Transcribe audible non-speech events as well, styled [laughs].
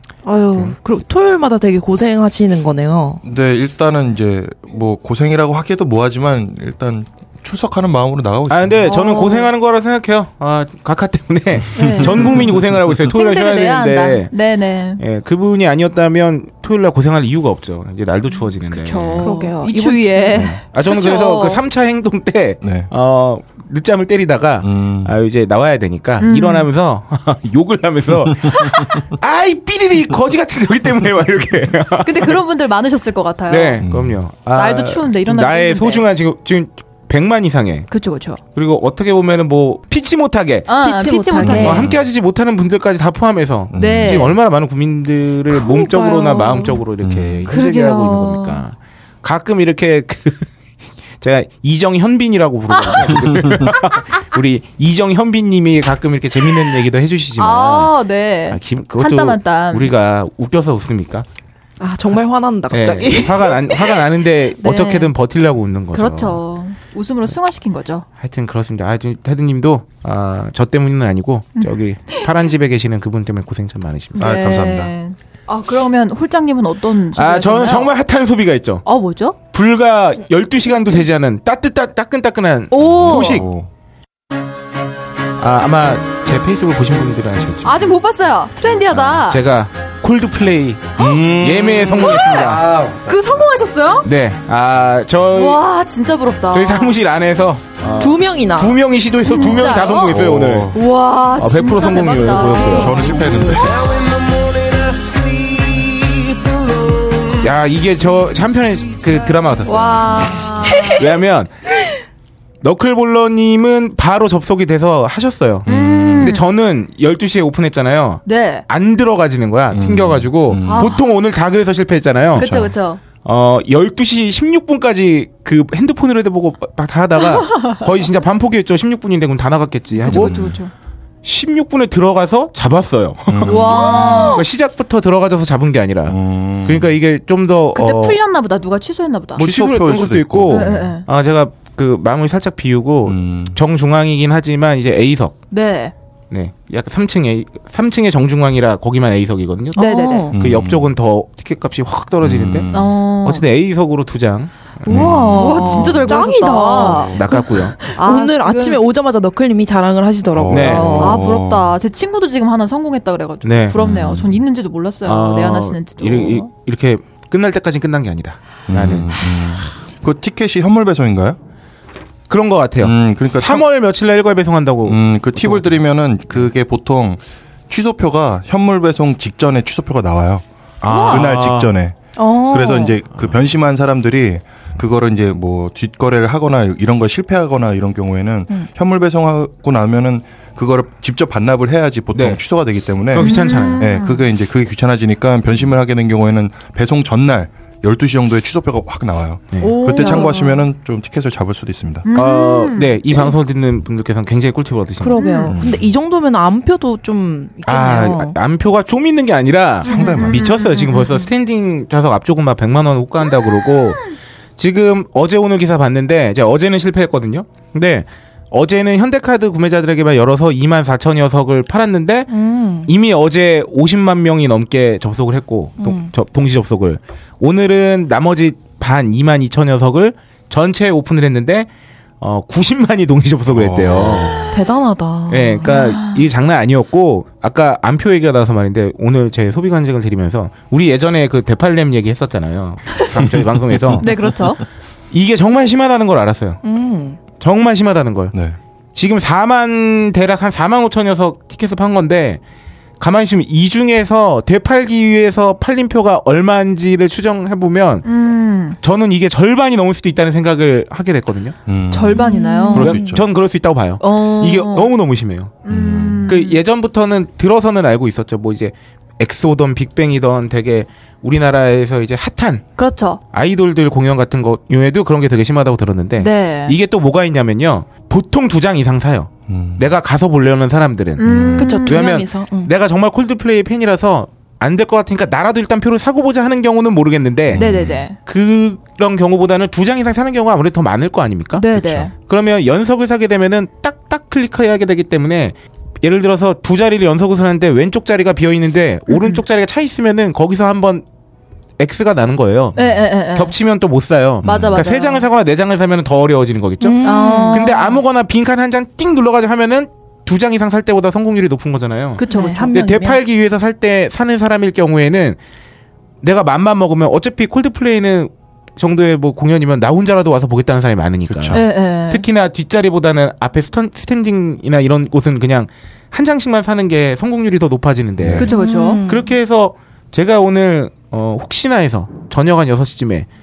아유, 그리고 토요일마다 되게 고생하시는 거네요. 근데 일단은 이제 뭐 고생이라고 하기도 뭐하지만 일단 출석하는 마음으로 나가고 있습니다. 아 어. 근데 저는 고생하는 거라 생각해요. 아 각하 때문에 [laughs] 전 국민이 고생을 하고 있어요. 토요일에 네. 생색을 내야 쉬어야 되는데 한다. 네네. 예, 그분이 아니었다면 토요일날 고생할 이유가 없죠. 이제 날도 추워지는데. 저 그러게요. 이 이번 추위에 아 저는 그쵸. 그래서그 3차 행동 때 네. 어, 늦잠을 때리다가 음. 아 이제 나와야 되니까 음. 일어나면서 [laughs] 욕을 하면서 아이 삐리리 거지 같은 거기 때문에 막 이렇게 근데 그런 분들 많으셨을 것 같아요. 네, 그럼요. 아, 날도 추운데 일어나기 나의 힘든데. 소중한 지금 지금 100만 이상의 그렇죠, 그렇죠. 그리고 어떻게 보면은 뭐 피치 못하게 아, 피치 피치, 못하게. 못하게. 어, 함께 하시지 못하는 분들까지 다 포함해서 네. 지금 얼마나 많은 국민들을 몸적으로나 마음적으로 이렇게 힘들게 그러게요. 하고 있는 겁니까? 가끔 이렇게 그 [laughs] 제가 이정현빈이라고 부르거든요. [laughs] 우리 이정현빈님이 가끔 이렇게 재밌는 얘기도 해주시지만 아, 네. 아, 김- 한 그것도 땀 한 땀. 우리가 웃겨서 웃습니까? 아, 정말 화난다, 네, 갑자기. 화가 난 화가 나는데 [laughs] 네. 어떻게든 버틸려고 웃는 거죠. 그렇죠. 웃음으로 승화시킨 거죠. 하여튼 그렇습니다. 아, 지금 테드님도 아, 저 때문은 아니고 음. 저기 파란 집에 계시는 그분 때문에 고생 참 많으십니다. 아, 네. 감사합니다. 아, 그러면 홀장님은 어떤 아, 소비가 저는 있나요? 정말 핫한 소비가 있죠. 어, 뭐죠? 불과 12시간도 되지 않은 따뜻한 따끈따끈한 오. 소식. 오. 아, 아마 제 페이스북을 보신 분들은 아시겠지만 아직 못 봤어요. 트렌디하다. 아, 제가 콜드플레이 음. 예매에 성공했습니다. 아, 그 성공하셨어요? 네. 아, 저희 와, 진짜 부럽다. 저희 사무실 안에서 어, 두 명이나. 두 명이 시도해서 두 명 다 아. 진짜요? 성공했어요, 오. 오늘. 와, 아, 100% 진짜 성공률 대박이다. 보였고요. 저는 실패했는데. 아, 야, 이게 저 한편의 그 드라마 같았어요. 와. 왜냐면 너클볼러 님은 바로 접속이 돼서 하셨어요. 음. 근데 저는 12시에 오픈했잖아요. 네. 안 들어가지는 거야. 튕겨가지고. 보통 오늘 다 그래서 실패했잖아요. 아. 그렇죠, 그렇죠. 어, 12시 16분까지 그 핸드폰으로 해보고 막 다 [laughs] 하다가 거의 진짜 반포기였죠. 16분인데 그럼 다 나갔겠지. 하고 그렇죠, 그렇죠. 16분에 들어가서 잡았어요. 음. 와. [laughs] 그러니까 시작부터 들어가져서 잡은 게 아니라. 음. 그러니까 이게 좀 더. 근데 어, 풀렸나 보다. 누가 취소했나 보다. 뭐 취소표일 취소했던 수도 것도 있고. 예, 예. 아, 제가 그 마음을 살짝 비우고 음. 정중앙이긴 하지만 이제 A석. 네. 네. 약간 3층 A, 3층의 정중앙이라 거기만 A석이거든요. 네, 네, 네. 어. 그 옆쪽은 더 티켓 값이 확 떨어지는데. 음. 어. 어쨌든 A석으로 두 장 우와. 와, 진짜 잘 짱이다. 구하셨다. [laughs] 낚았고요. 아, 오늘 지금- 아침에 오자마자 너클님이 자랑을 하시더라고요. 네. 아 부럽다. 제 친구도 지금 하나 성공했다 그래가지고 네. 아, 부럽네요. 전 있는지도 몰랐어요. 네, 내한하시는지도. 이렇게, 이렇게 끝날 때까지 끝난 게 아니다. 음. 나는 그 티켓이 현물 배송인가요? 그런 것 같아요. 음, 그러니까 참- 3월 며칠 날 일괄 배송한다고. 음, 그 팁을 드리면은 그게 보통 취소표가 현물 배송 직전에 취소표가 나와요. 아. 그날 직전에. 어. 그래서 이제 그 변심한 사람들이 그거를 이제 뭐 뒷거래를 하거나 이런 거 실패하거나 이런 경우에는 현물 배송하고 나면은 그거를 직접 반납을 해야지 보통 네. 취소가 되기 때문에 그거 귀찮잖아요. 예, 그게 이제 그게 귀찮아지니까 변심을 하게 된 경우에는 배송 전날 12시 정도에 취소표가 확 나와요. 그때 참고하시면은 좀 티켓을 잡을 수도 있습니다. 어, 음. 네, 이 방송을 듣는 분들께서는 굉장히 꿀팁을 얻으신 거예요. 그러게요. 근데 이 정도면 안표도 좀 아, 있겠네요. 음. 안표가 좀 있는 게 아니라 상당히 많아요. 미쳤어요. 지금 벌써 스탠딩 좌석 앞쪽은 막 100만 원 호가한다 그러고 지금 어제 오늘 기사 봤는데 제가 어제는 실패했거든요. 근데 어제는 현대카드 구매자들에게만 열어서 2만 4천 여석을 팔았는데 음. 이미 어제 50만 명이 넘게 접속을 했고 음. 동, 시 접속을 오늘은 나머지 반 2만 2천 녀석을 전체 오픈을 했는데 어 90만이 동시 접속을 했대요. 대단하다. 예, 그러니까 이 장난 아니었고 아까 안표 얘기가 나와서 말인데 오늘 제 소비 관측을 드리면서 우리 예전에 그 대팔렘 얘기 했었잖아요. [laughs] 저희 방송에서 네, 그렇죠. 이게 정말 심하다는 걸 알았어요. 음. 정말 심하다는 걸. 네. 지금 4만 대략 한 4만 5천 녀석 티켓을 판 건데 가만히 있으면 이 중에서 되팔기 위해서 팔림표가 얼마인지를 추정해 보면 음, 저는 이게 절반이 넘을 수도 있다는 생각을 하게 됐거든요. 음. 절반이나요. 그럴 수 전- 있죠. 전 그럴 수 있다고 봐요. 어. 그렇죠. 이게 너무 너무 심해요. 음. 그 예전부터는 들어서는 알고 있었죠. 뭐 이제 엑소던 빅뱅이던 되게 우리나라에서 이제 핫한 그렇죠. 아이돌들 공연 같은 거 요에도 그런 게 되게 심하다고 들었는데 네. 이게 또 뭐가 있냐면요. 보통 두 장 이상 사요. 음. 내가 가서 보려는 사람들은 음. 그쵸 두 왜냐면 명이서 응. 내가 정말 콜드플레이 팬이라서 안 될 것 같으니까 나라도 일단 표를 사고 보자 하는 경우는 음. 모르겠는데 네네네. 그런 경우보다는 두 장 이상 사는 경우가 아무래도 더 많을 거 아닙니까? 네네. 그러면 연속을 사게 되면은 딱딱 클릭해야 하게 되기 때문에 예를 들어서 두 자리를 연속을 사는데 왼쪽 자리가 비어 있는데 음. 오른쪽 자리가 차 있으면은 거기서 한번 X가 나는 거예요. 에에에. 겹치면 또 못 사요. 네. 맞아 그러니까 맞아. 세 장을 사거나 네 장을 사면 더 어려워지는 거겠죠. 음. 아. 근데 아무거나 빈칸 한 장 띵 눌러가지고 하면은 두 장 이상 살 때보다 성공률이 높은 거잖아요. 그쵸 네, 그쵸. 한 근데 명이면. 되팔기 위해서 살 때 사는 사람일 경우에는 내가 맘만 먹으면 어차피 콜드플레이는 정도의 뭐 공연이면 나 혼자라도 와서 보겠다는 사람이 많으니까. 그쵸. 에에. 특히나 뒷자리보다는 앞에 스턴, 스탠딩이나 이런 곳은 그냥 한 장씩만 사는 게 성공률이 더 네. 높아지는데 그쵸 그쵸. 음. 그렇게 해서 제가 오늘 어, 혹시나 해서 저녁 한 6시쯤에